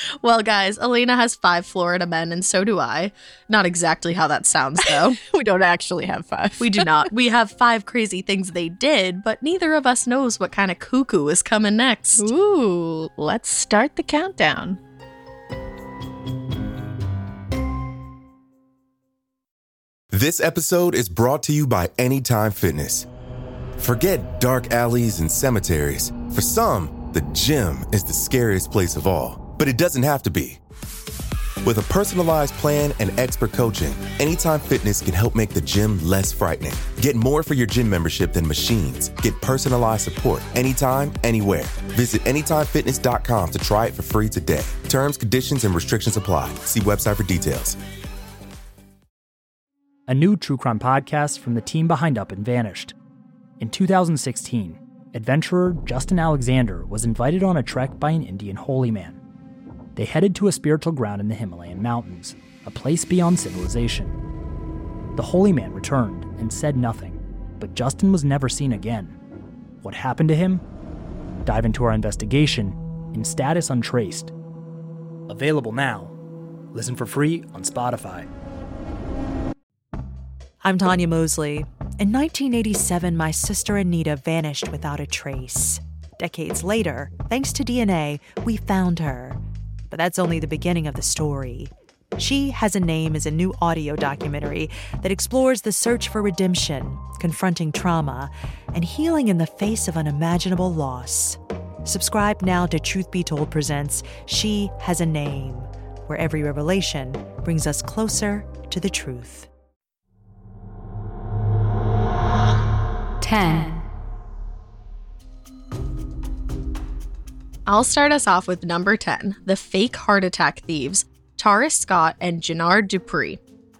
Well, guys, Elena has five Florida men, and so do I. Not exactly how that sounds, though. We don't actually have five. we do not. We have five crazy things they did, but neither of us knows what kind of cuckoo is coming next. Ooh, let's start the countdown. This episode is brought to you by Anytime Fitness. Forget dark alleys and cemeteries. For some, the gym is the scariest place of all, but it doesn't have to be. With a personalized plan and expert coaching, Anytime Fitness can help make the gym less frightening. Get more for your gym membership than machines. Get personalized support anytime, anywhere. Visit AnytimeFitness.com to try it for free today. Terms, conditions, and restrictions apply. See website for details. a new true crime podcast from the team behind Up and Vanished. In 2016, adventurer Justin Alexander was invited on a trek by an Indian holy man. They headed to a spiritual ground in the Himalayan mountains, a place beyond civilization. The holy man returned and said nothing, but Justin was never seen again. What happened to him? Dive into our investigation in Status Untraced. Available now. Listen for free on Spotify. I'm Tanya Mosley. In 1987, my sister Anita vanished without a trace. Decades later, thanks to DNA, we found her. But that's only the beginning of the story. She Has a Name is a new audio documentary that explores the search for redemption, confronting trauma, and healing in the face of unimaginable loss. Subscribe now to Truth Be Told Presents She Has a Name, where every revelation brings us closer to the truth. 10. I'll start us off with number 10 the fake heart attack thieves, Taurus Scott and Gennard Dupree.